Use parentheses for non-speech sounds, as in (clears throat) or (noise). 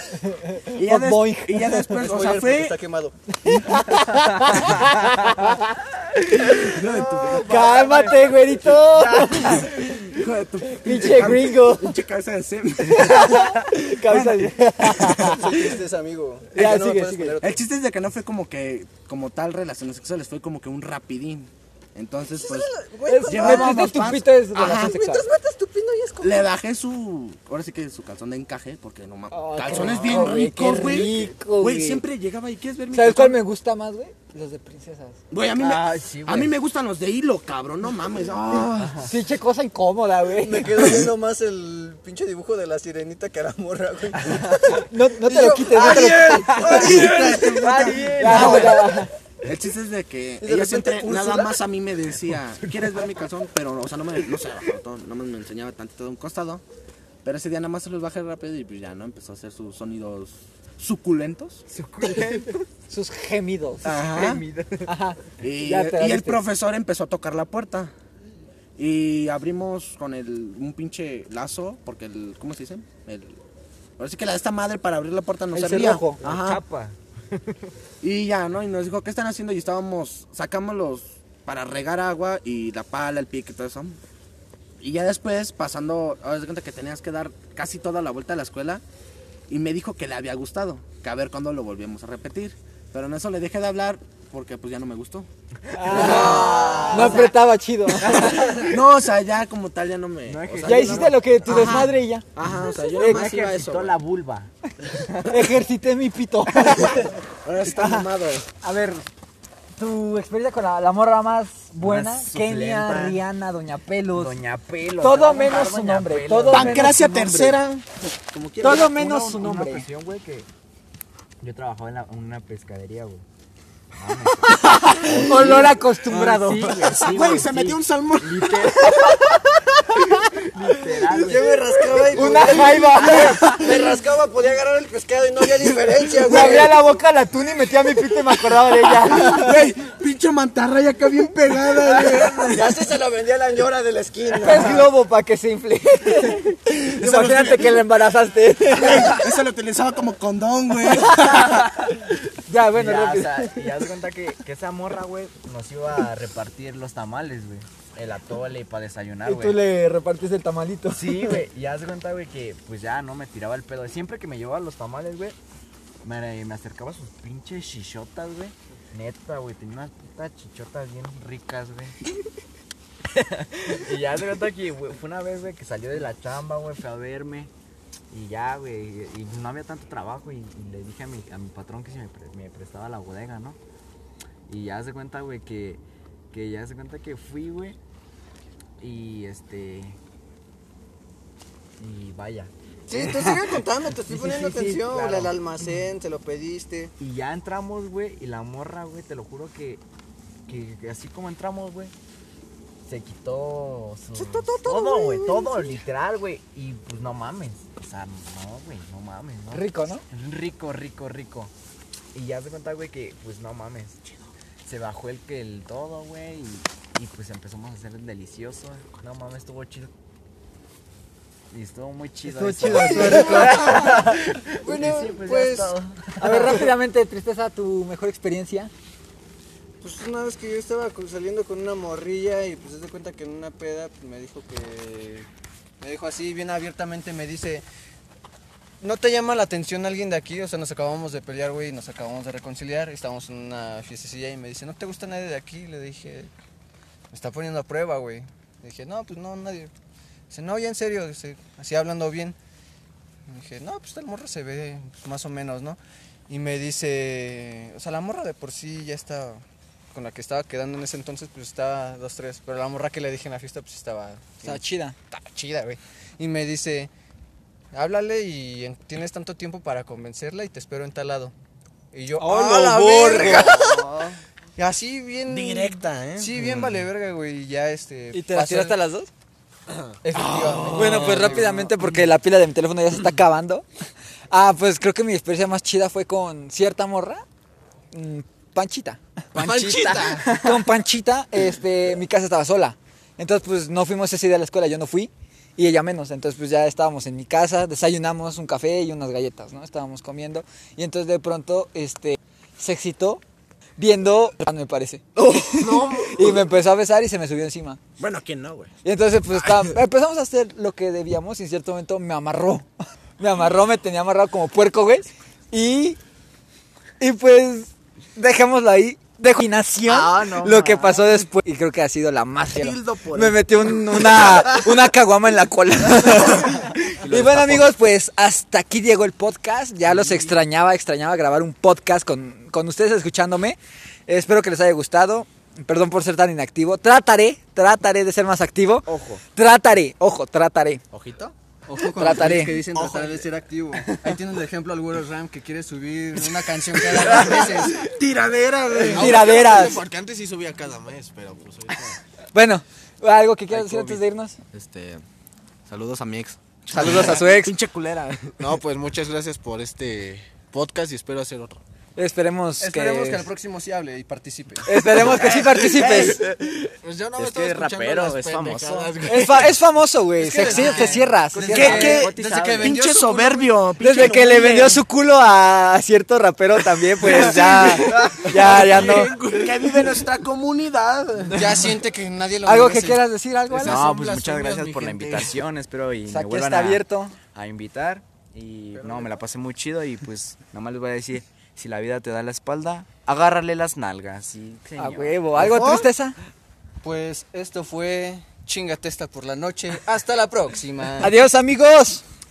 Y ya, des- Boing. y ya (laughs) después, o sea, Spoiler, porque fue. está quemado. Cálmate, güerito. (laughs) Hijo de tu Pinche cam- gringo. Pinche cabeza de sem. Cabeza de- Soy triste, amigo. Ya, me sigue, puedes sigue. poner otro. El chiste es de que no fue como que, como tal relaciones sexuales, fue como que un rapidín. Entonces, pues, Es- llevábamos metiste tu pants. pito este es Ajá. relación sexual. le bajé su, ahora sí que su calzón de encaje, porque no mames, Oh, calzones qué bien rico, ricos, qué güey. rico, Güey, güey. siempre llegaba y ¿quieres ver mi ¿Sabes cuál calzón? me gusta más, güey? Los de princesas. Güey, a mí, me, Ah, sí, güey. a mí me gustan los de hilo, cabrón, no mames. ah. Pinche cosa incómoda, güey. Me quedó viendo más el pinche dibujo de la sirenita que a la morra, güey. No, no te lo quites, no te lo Ya, güey, ya. El chiste es de que de ella repente, siempre nada Úrsula. más a mí me decía, ¿quieres ver mi calzón? Pero, o sea, no me, no se bajó todo, no me, me enseñaba tantito de un costado. Pero ese día nada más se los bajé rápido y pues ya, ¿no? Empezó a hacer sus sonidos suculentos. Sus gemidos. Ajá. Ajá. Y, Ya te la y el viste. profesor empezó a tocar la puerta. Y abrimos con el, un pinche lazo, porque el, ¿cómo se dice? El, ahora sí que la de esta madre para abrir la puerta no El servía. cerrojo. Ajá. (laughs) Y ya, ¿no? Y nos dijo, ¿qué están haciendo? Y estábamos, sacamos los, para regar agua y la pala, el pique y todo eso. Y ya después, pasando, ahora de cuenta que tenías que dar casi toda la vuelta a la escuela. Y me dijo que le había gustado, que a ver cuándo lo volvíamos a repetir. Pero en eso le dejé de hablar porque pues ya no me gustó. No apretaba (laughs) chido. No, o sea, ya como tal ya no me. o sea, Ya yo hiciste nada- lo que tu Ajá. desmadre y ya. Ajá, o sea, yo nada más iba a eso. güey. la vulva. Ejercité mi pito. Ahora está mamado. (laughs) A ver, tu experiencia con la, la morra más buena, Más Kenia, suculenta. Rihanna, Doña Pelos. Doña Pelo. Todo te va a menos mandar su Doña nombre, Pelo. todo- Pancracia menos su tercera. Como quieras. Todo Una- menos su una nombre. ocasión, güey, que yo trabajaba en, la- en una pescadería, güey. Olor acostumbrado. Sí, güey, sí, Güey, güey, se sí. metió un salmón. Literal. Literal, güey. Yo me rascaba y Una jaiba. (laughs) me rascaba, podía agarrar el pescado y no había diferencia, Me güey. abría la boca la tuna y metía mi pito y me acordaba de ella. (laughs) Güey, pinche mantarraya acá bien pegada, güey. Y así se lo vendía a la ñora de la esquina. Es globo para que se (laughs) infle. Imagínate que la embarazaste. Eso lo utilizaba como condón, güey. Ya, Ah, bueno, ya, o rápido. sea, y haz de cuenta que, que esa morra, güey, nos iba a repartir los tamales, güey. El atole para desayunar, y tú güey. le repartiste el tamalito. Sí, güey. Y haz de cuenta, güey, que pues ya no me tiraba el pedo. Siempre que me llevaba los tamales, güey, me, me acercaba a sus pinches chichotas, güey. Neta, güey, tenía unas putas chichotas bien ricas, güey. y ya haz de cuenta que güey, fue una vez, güey, que salió de la chamba, güey, fue a verme. Y ya, güey, y y no había tanto trabajo. Y, y le dije a mi, a mi patrón que si me, pre- me prestaba la bodega, ¿no? Y ya se cuenta, güey, que, que ya se cuenta que fui, güey. Y este. Y vaya. Sí, (laughs) tú sigue contando, te estoy Sí, sí, poniendo sí, sí, atención. claro. Al almacén, se lo pediste. Y ya entramos, güey, y la morra, güey, te lo juro que, que, que así como entramos, güey, se quitó su, todo, güey, todo, literal, güey. Y pues no mames, o sea, no, güey, no mames, ¿no? Rico, ¿no? Rico, rico, rico. Y ya se cuenta, güey, que pues no mames. Se bajó el que el todo, güey, y, y, pues empezamos a hacer el delicioso. No mames, estuvo chido. Y estuvo muy chido. Estuvo eso. chido, (laughs) estuvo Bueno, Y sí, pues, ya pues, es todo. A ver, rápidamente, tristeza, tu mejor experiencia. pues una vez que yo estaba co- saliendo con una morrilla y pues se da cuenta que en una peda pues, me dijo que me dijo así bien abiertamente me dice ¿No te llama la atención alguien de aquí? O sea, nos acabamos de pelear, güey, y nos acabamos de reconciliar. y Estábamos en una fiestecilla y me dice, ¿no te gusta nadie de aquí? Le dije, me está poniendo a prueba, güey. Le dije, no, pues no, nadie. Dice, no, ya en serio, dice, así hablando bien. Le dije, no, pues el morro se ve pues, más o menos, ¿no? Y me dice, o sea, la morra de por sí ya está, con la que estaba quedando en ese entonces, pues estaba dos, tres. Pero la morra que le dije en la fiesta, pues estaba, Está chida. estaba chida, güey. Y me dice, háblale y en- tienes (laughs) tanto tiempo para convencerla y te espero en tal lado. Y yo, ¡ah, la verga! Y así bien. Directa, ¿eh? Sí, bien vale verga, güey. y Ya este. ¿Y te las pasé- tiraste a las (clears throat) dos? Efectivamente. Bueno, pues rápidamente porque la pila de mi teléfono ya se está acabando. Ah, pues creo que mi experiencia más chida fue con cierta morra. mm, Panchita. Panchita. con Panchita, este, mi casa estaba sola. Entonces, pues no fuimos ese día a la escuela, yo no fui y ella menos. Entonces, pues ya estábamos en mi casa, desayunamos un café y unas galletas, ¿no? Estábamos comiendo y entonces de pronto este se excitó viendo, me parece. (laughs) y me empezó a besar y se me subió encima. Bueno, ¿quién no, güey? Y entonces, pues está- empezamos a hacer lo que debíamos y en cierto momento me amarró. (laughs) Me amarró, me tenía amarrado como puerco, güey. Y. Y pues. Dejémoslo ahí. De imaginación lo que pasó después. Y creo que ha sido la más. fiera. Me metió un- una, una caguama en la cola. y bueno, amigos, pues hasta aquí llegó el podcast. Ya los extrañaba, extrañaba grabar un podcast con, con ustedes escuchándome. Espero que les haya gustado. Perdón por ser tan inactivo. Trataré, trataré de ser más activo. Ojo. Trataré, ojo, trataré. ¿Ojito? Ojo con los Trataré. güeyes que dicen tratar de ser activo. Ahí tienen el ejemplo al Güero Ram que quiere subir una canción cada dos meses. Tiradera, güey. Tiraderas. Porque antes sí subía cada mes, pero pues ahorita. Bueno, algo que quieras Ay, decir antes COVID. de irnos. Este. Saludos a mi ex. Saludos a su ex. Pinche culera. No, pues muchas gracias por este podcast y espero hacer otro. Esperemos, Esperemos que que. al próximo sí hable y participe. Esperemos que sí participes. Pues yo no Es que es rapero, es famoso. Es, fa- es famoso, güey. se, exhi- se cierra. se ¿Qué, cierra. qué? Desde que vendió Pinche su culo, soberbio. Desde que le vendió su culo a cierto rapero también, pues ya. Ya, ya no. (laughs) Que vive nuestra comunidad. Ya siente que nadie lo ¿Algo que merece. quieras decir? ¿Algo, Alan? No, pues muchas gracias por la invitación. Espero y Pues me Aquí vuelvan está a, abierto. a invitar. Y no, me la pasé muy chido. Y pues nada más les voy a decir: si la vida te da la espalda, agárrale las nalgas. Sí, A señor. huevo. ¿Algo de tristeza? Pues esto fue Chingate esta por la noche. Hasta la próxima. Adiós, amigos.